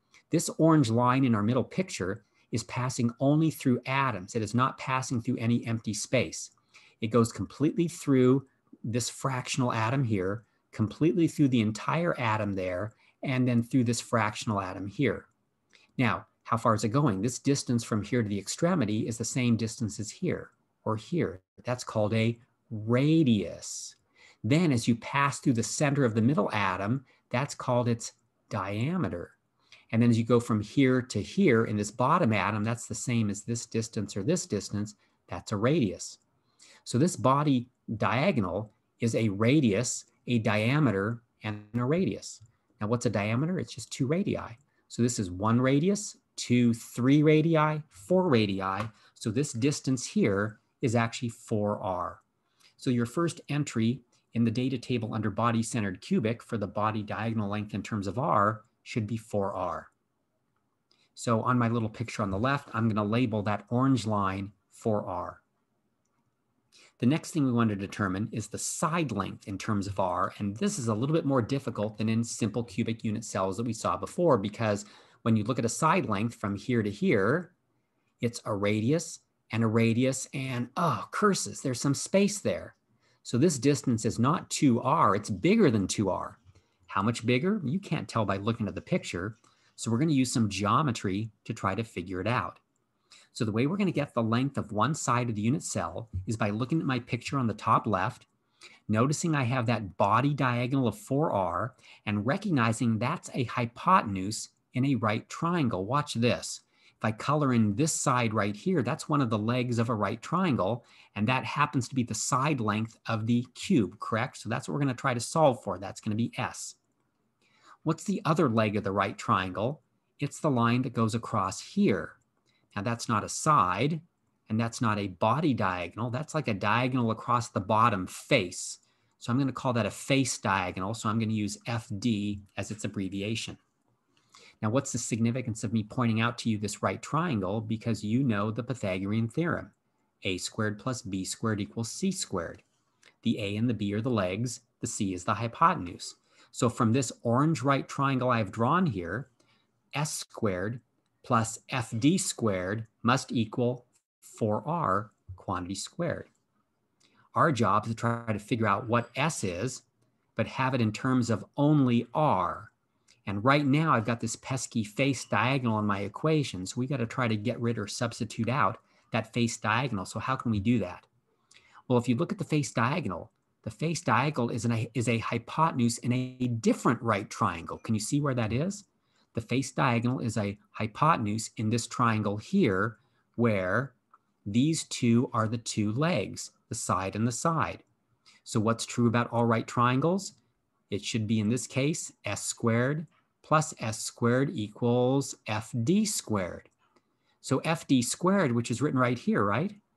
This orange line in our middle picture is passing only through atoms. It is not passing through any empty space. It goes completely through this fractional atom here, completely through the entire atom there, and then through this fractional atom here. Now, how far is it going? This distance from here to the extremity is the same distance as here or here. That's called a radius. Then as you pass through the center of the middle atom, that's called its diameter. And then as you go from here to here in this bottom atom, that's the same as this distance or this distance, that's a radius. So this body diagonal is a radius, a diameter, and a radius. Now what's a diameter? It's just two radii. So this is one radius, two, three radii, four radii. So this distance here is actually 4r. So your first entry in the data table under body centered cubic for the body diagonal length in terms of r should be 4r. So on my little picture on the left, I'm going to label that orange line 4r. The next thing we want to determine is the side length in terms of r, and this is a little bit more difficult than in simple cubic unit cells that we saw before because when you look at a side length from here to here, it's a radius and a radius and, oh, curses, there's some space there. So this distance is not 2r, it's bigger than 2r. How much bigger? You can't tell by looking at the picture. So we're going to use some geometry to try to figure it out. So the way we're going to get the length of one side of the unit cell is by looking at my picture on the top left, noticing I have that body diagonal of 4r, and recognizing that's a hypotenuse in a right triangle. Watch this. If I color in this side right here, that's one of the legs of a right triangle, and that happens to be the side length of the cube, correct? So that's what we're going to try to solve for. That's going to be S. What's the other leg of the right triangle? It's the line that goes across here. Now that's not a side, and that's not a body diagonal. That's like a diagonal across the bottom face. So I'm going to call that a face diagonal. So I'm going to use FD as its abbreviation. Now, what's the significance of me pointing out to you this right triangle? Because you know the Pythagorean theorem. a squared plus b squared equals c squared. The a and the b are the legs. The c is the hypotenuse. So from this orange right triangle I've drawn here, s squared plus fd squared must equal 4r quantity squared. Our job is to try to figure out what s is, but have it in terms of only r. And right now I've got this pesky face diagonal in my equation. So we got to try to get rid or substitute out that face diagonal. So how can we do that? Well, if you look at the face diagonal, the face diagonal is, an, is a hypotenuse in a different right triangle. Can you see where that is? The face diagonal is a hypotenuse in this triangle here where these two are the two legs, the side and the side. So what's true about all right triangles? It should be in this case s squared plus s squared equals fd squared. So fd squared, which is written right here, right,